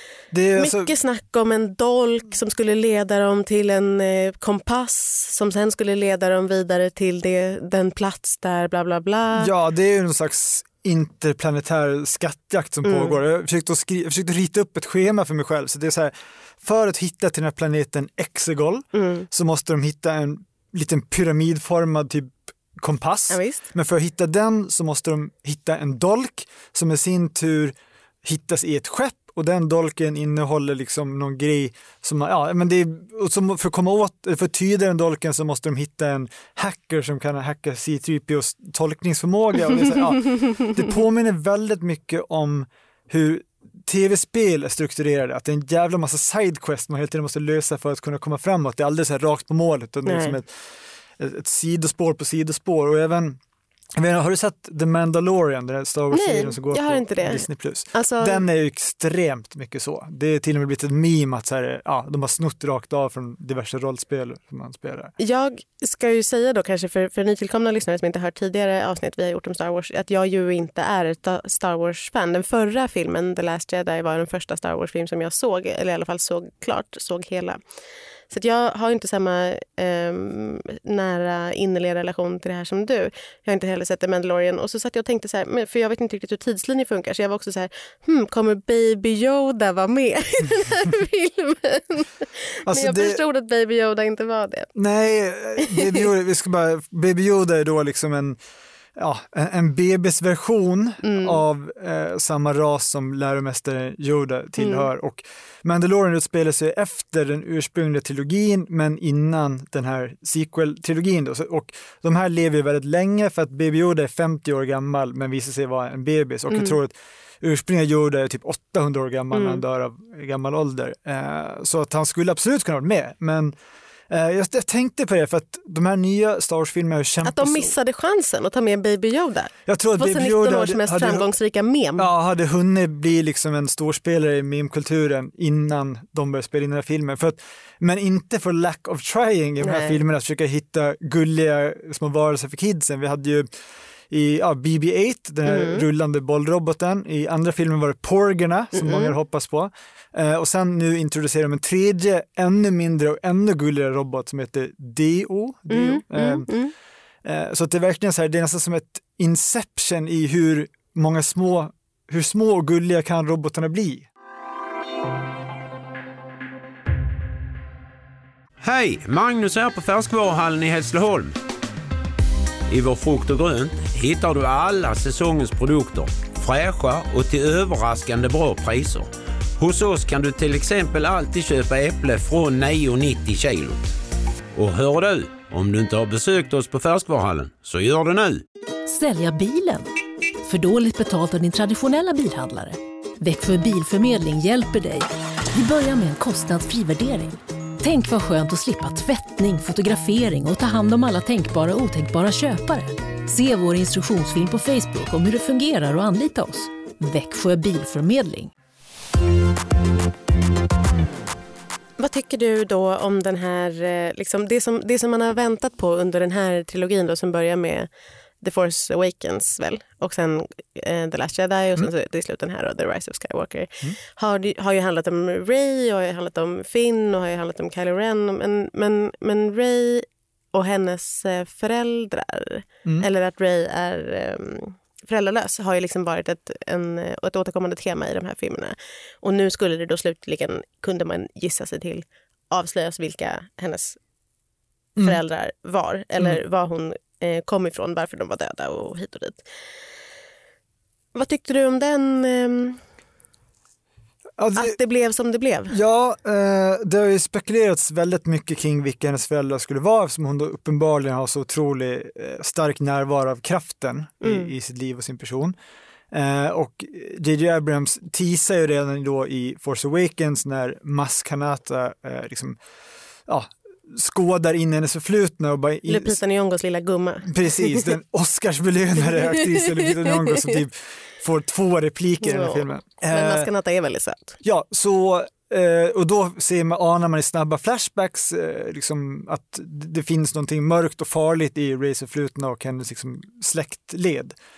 Mycket alltså... snack om en dolk som skulle leda dem till en eh, kompass som sen skulle leda dem vidare till det, den plats där bla bla bla. Ja, det är ju någon slags interplanetär skattjakt som mm. pågår. Jag försökte, skri- jag försökte rita upp ett schema för mig själv. Så det är så här, för att hitta till den här planeten Exegol mm. så måste de hitta en liten pyramidformad typ kompass. Ja, Men för att hitta den så måste de hitta en dolk som i sin tur hittas i ett skepp och den dolken innehåller liksom någon grej som, ja men det är, som för att komma åt, för att tyda den dolken så måste de hitta en hacker som kan hacka C3POs tolkningsförmåga. Och det, så, ja, det påminner väldigt mycket om hur tv-spel är strukturerade, att det är en jävla massa sidequest man hela tiden måste lösa för att kunna komma framåt. Det är aldrig så här rakt på målet, och det är som ett, ett, ett sidospår på sidospår. Och även har du sett The Mandalorian, den Star Wars-serien som går jag har på inte det. Disney+. Alltså... Den är ju extremt mycket så. Det är till och med blivit ett meme att så här, ja, de har snott rakt av från diverse rollspel som man spelar. Jag ska ju säga då kanske för, för nytillkomna lyssnare som inte hört tidigare avsnitt vi har gjort om Star Wars att jag ju inte är ett Star Wars-fan. Den förra filmen, The Last Jedi, var den första Star Wars-film som jag såg, eller i alla fall såg klart, såg hela. Så jag har inte samma eh, nära innerliga relation till det här som du. Jag har inte heller sett The Mandalorian. Och så satt jag och tänkte så här, för jag vet inte riktigt hur tidslinjen funkar. Så jag var också så här, hmm, kommer Baby Yoda vara med i den här filmen? Alltså Men jag det... förstod att Baby Yoda inte var det. Nej, Baby Yoda, vi ska bara, Baby Yoda är då liksom en ja, en, en bebisversion mm. av eh, samma ras som läromästaren Yoda tillhör. Mm. Och Mandalorian utspelar sig efter den ursprungliga trilogin men innan den här sequel-trilogin. Och de här lever väldigt länge för att Baby Yoda är 50 år gammal men visar sig vara en bebis. Och mm. jag tror att ursprungliga Yoda är typ 800 år gammal när han mm. dör av gammal ålder. Eh, så att han skulle absolut kunna vara med. Men jag, jag, tänkte på det för att de här nya Star Wars-filmerna har känt Att de missade så. chansen att ta med Baby Yoda? Jag tror att Baby 19 Yoda års mest hade, framgångsrika mem. Ja, hade hunnit bli liksom en storspelare i memkulturen innan de började spela in den här filmen. För att, men inte för lack of trying i de här Nej. filmerna, att försöka hitta gulliga små varelser för kidsen. Vi hade ju i ja, BB-8, den här mm. rullande bollroboten. I andra filmen var det Porgerna som mm. många hoppas på. Eh, och sen nu introducerar de en tredje, ännu mindre och ännu gulligare robot som heter DO. DO. Mm, eh, mm, mm. eh, så att det är verkligen så här, det är nästan som ett inception i hur många små, hur små och gulliga kan robotarna bli. Hej! Magnus här på Färskvaruhallen i Hässleholm. I vår frukt och grönt hittar du alla säsongens produkter, fräscha och till överraskande bra priser. Hos oss kan du till exempel alltid köpa äpple från 9,90 kilot. Och hör du, om du inte har besökt oss på Färskvaruhallen, så gör det nu! Sälja bilen? För dåligt betalt av din traditionella bilhandlare? Växjö Bilförmedling hjälper dig. Vi börjar med en kostnadsfri värdering. Tänk vad skönt att slippa tvättning, fotografering och ta hand om alla tänkbara och otänkbara köpare. Se vår instruktionsfilm på Facebook om hur det fungerar och anlita oss. Växjö Bilförmedling. Vad tycker du då om den här, eh, liksom, det, som, det som man har väntat på under den här trilogin då, som börjar med The Force Awakens väl och sen eh, The Last Jedi och sen mm. så i slutet här och The Rise of Skywalker. Mm. Har, har ju handlat om Ray och har handlat om Finn och har handlat om Kylo Ren. Men, men, men Ray och hennes eh, föräldrar, mm. eller att Ray är um, föräldralös har ju liksom varit ett, en, ett återkommande tema i de här filmerna. Och nu skulle det då slutligen, kunde man gissa sig till, avslöjas vilka hennes mm. föräldrar var eller mm. var hon eh, kom ifrån, varför de var döda och hit och dit. Vad tyckte du om den? Eh... Alltså, att det blev som det blev? Ja, eh, det har ju spekulerats väldigt mycket kring vilka hennes föräldrar skulle vara eftersom hon då uppenbarligen har så otroligt eh, stark närvaro av kraften mm. i, i sitt liv och sin person. Eh, och JJ Abrams teasar ju redan då i Force Awakens när Mas Kanata eh, liksom, ja, skådar in hennes förflutna. Och bara in... Lupita Nyong'os lilla gumma. Precis, den Oscarsbelönade aktrisen Lupita Nyong'o som typ får två repliker i den här filmen. Men Mas Kanata är väldigt söt. Ja, så Uh, och då ser man, anar man i snabba flashbacks uh, liksom att det finns någonting mörkt och farligt i Rays förflutna och hennes liksom, släktled.